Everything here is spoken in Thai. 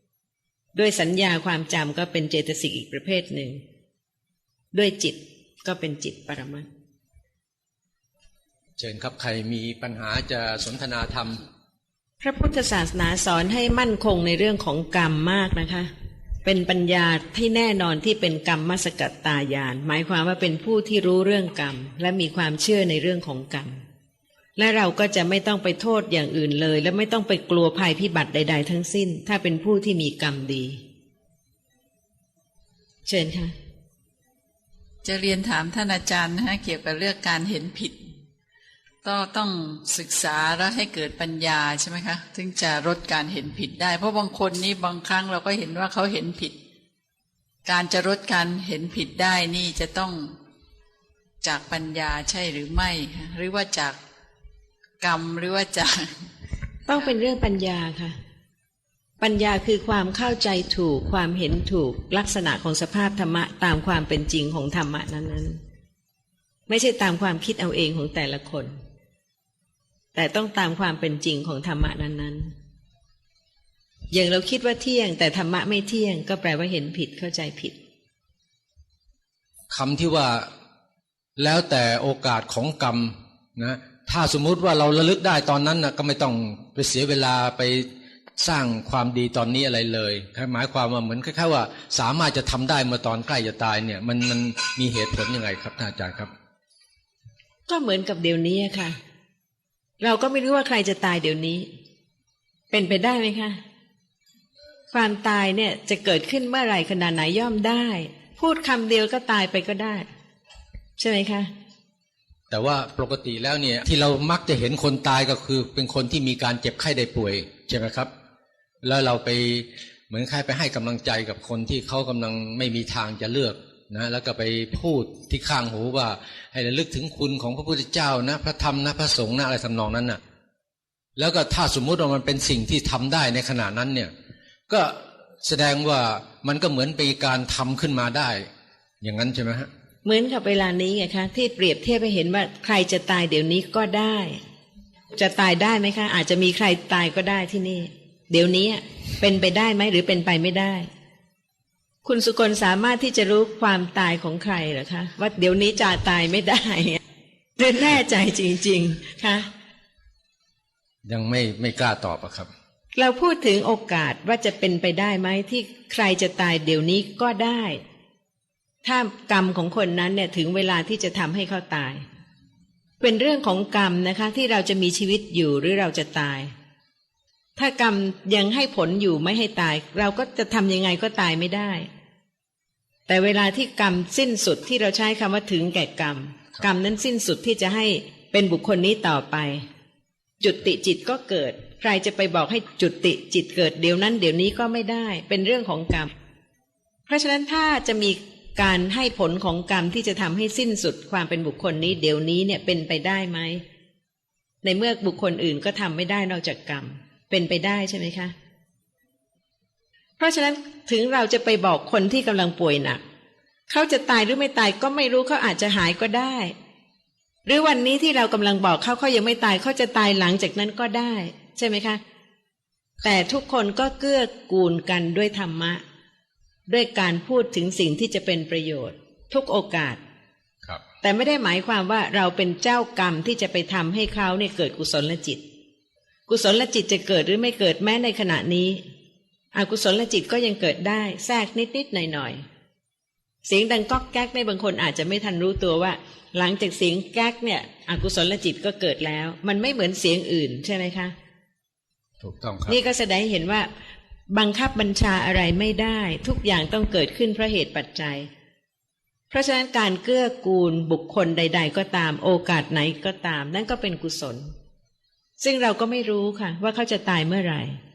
ด้วยสัญญาความจำก็เป็นเจตสิกอีกประเภทหนึ่ง ด้วยจิตก็เป็นจิตปรมัตถ์ เชิญครับใครมีปัญหาจะสนทนาธรรม พระพุทธศาสนาสอนให้มั่นคงในเรื่องของกรรมมากนะคะ เป็นปัญญาที่แน่นอนที่เป็นกรรมมสกัตตายาน หมายความว่าเป็นผู้ที่รู้เรื่องกรรม และมีความเชื่อในเรื่องของกรรม และเราก็จะไม่ต้องไปโทษอย่างอื่นเลย และไม่ต้องไปกลัวภัยพิบัติใด ๆ ทั้งสิ้น ถ้าเป็นผู้ที่มีกรรมดี เชิญค่ะจะเรียนถามท่านอาจารย์นะฮะเกี่ยวกับเรื่องการเห็นผิด ก็ต้องศึกษาแล้วให้เกิดปัญญาใช่ไหมคะถึงจะลดการเห็นผิดได้ เพราะบางคนนี่บางครั้งเราก็เห็นว่าเขาเห็นผิด การจะลดการเห็นผิดได้นี่จะต้องจากปัญญาใช่หรือไม่คะหรือว่าจากกรรมหรือว่าจากต้องเป็นเรื่องปัญญาค่ะ ปัญญาคือความเข้าใจถูกความเห็นถูกลักษณะของสภาพธรรมะตามความเป็นจริงของธรรมะนั้นๆ ไม่ใช่ตามความคิดเอาเองของแต่ละคน แต่ต้องตามความเป็นจริงของธรรมะนั้นๆ อย่างเราคิดว่าเที่ยง แต่ธรรมะไม่เที่ยง ก็แปลว่าเห็นผิดเข้าใจผิดคำที่ว่าแล้วแต่โอกาสของกรรมนะถ้าสมมุติว่าเราระลึกได้ตอนนั้นนะก็ไม่ต้องไปเสียเวลาไปสร้างความดีตอนนี้อะไรเลยหมายความว่าเหมือนคล้ายๆว่า สามารถจะทำได้เมื่อตอนใกล้จะตายเนี่ย มันมันมีเหตุผลยังไงครับท่านอาจารย์ครับ ก็เหมือนกับเดี๋ยวนี้อะค่ะ เราก็ไม่รู้ว่าใครจะตายเดี๋ยวนี้ เป็นไปได้ไหมคะ ความตายเนี่ยจะเกิดขึ้นเมื่อไหร่ขนาดไหนย่อมได้ พูดคำเดียวก็ตายไปก็ได้ ใช่ไหมคะ แต่ว่าปกติแล้วเนี่ย ที่เรามักจะเห็นคนตายก็คือ เป็นคนที่มีการเจ็บไข้ได้ป่วย ใช่ไหมครับ แล้วเราไปเหมือนใครไปให้กำลังใจกับคนที่เขากำลังไม่มีทางจะเลือก นะแล้วก็ไปพูดที่ข้างหูว่า ให้ระลึกถึงคุณของพระพุทธเจ้านะ พระธรรมนะพระสงฆ์นะอะไรทำนองนั้นน่ะ แล้วก็ถ้าสมมุติว่ามันเป็นสิ่งที่ทำได้ในขณะนั้นเนี่ย ก็แสดงว่ามันก็เหมือนเป็นการทำขึ้นมาได้ อย่างนั้นใช่ไหมฮะเหมือนกับเวลานี้ไงคะที่เปรียบเทียบไปเห็นว่าใครจะตายเดี๋ยวนี้ก็ได้ จะตายได้ไหมคะ อาจจะมีใครตายก็ได้ที่นี่ เดี๋ยวนี้เป็นไปได้ไหมหรือเป็นไปไม่ได้ คุณสุกลสามารถที่จะรู้ความตายของใครเหรอคะ ว่าเดี๋ยวนี้จะตายไม่ได้หรือแน่ใจจริง ๆคะยังไม่ไม่กล้าตอบอะครับ เราพูดถึงโอกาสว่าจะเป็นไปได้ไหมที่ใครจะตายเดี๋ยวนี้ก็ได้ ถ้ากรรมของคนนั้นเนี่ยถึงเวลาที่จะทำให้เขาตาย เป็นเรื่องของกรรมนะคะ ที่เราจะมีชีวิตอยู่หรือเราจะตาย ถ้ากรรมยังให้ผลอยู่ไม่ให้ตาย เราก็จะทำยังไงก็ตายไม่ได้ แต่เวลาที่กรรมสิ้นสุดที่เราใช้คำว่าถึงแก่กรรมครับกรรมนั้นสิ้นสุดที่จะให้เป็นบุคคลนี้ต่อไป จุติจิตก็เกิด ใครจะไปบอกให้จุติจิตเกิดเดี๋ยวนั้น เดี๋ยวนี้ก็ไม่ได้ เป็นเรื่องของกรรม เพราะฉะนั้นถ้าจะมีการให้ผลของกรรมที่จะทำให้สิ้นสุดความเป็นบุคคลนี้เดี๋ยวนี้เนี่ยเป็นไปได้ไหมในเมื่อบุคคลอื่นก็ทำไม่ได้นอกจากกรรม เป็นไปได้ใช่ไหมคะ เพราะฉะนั้นถึงเราจะไปบอกคนที่กำลังป่วยหนักเขาจะตายหรือไม่ตายก็ไม่รู้เขาอาจจะหายก็ได้ หรือวันนี้ที่เรากำลังบอกเขาเขายังไม่ตายเขาจะตายหลังจากนั้นก็ได้ ใช่ไหมคะ แต่ทุกคนก็เกื้อกูลกันด้วยธรรมะ ด้วยการพูดถึงสิ่งที่จะเป็นประโยชน์ ทุกโอกาสครับแต่ไม่ได้หมายความว่าเราเป็นเจ้ากรรมที่จะไปทำให้เขาเนี่ยเกิดกุศลจิต กุศลจิตจะเกิดหรือไม่เกิดแม้ในขณะนี้ อกุศลจิตก็ยังเกิดได้แทรกนิดๆหน่อยๆเสียงดังก๊อกแก๊กในบางคนอาจจะไม่ทันรู้ตัวว่า หลังจากเสียงแก๊กเนี่ย อกุศลจิตก็เกิดแล้ว มันไม่เหมือนเสียงอื่นใช่ไหมคะ ถูกต้องครับ นี่ก็แสดงให้เห็นว่า บังคับบัญชาอะไรไม่ได้ ทุกอย่างต้องเกิดขึ้นเพราะเหตุปัจจัย เพราะฉะนั้นการเกื้อกูลบุคคลใด ๆ ก็ตาม โอกาสไหนก็ตาม นั่นก็เป็นกุศล ซึ่งเราก็ไม่รู้ค่ะ ว่าเขาจะตายเมื่อไหร่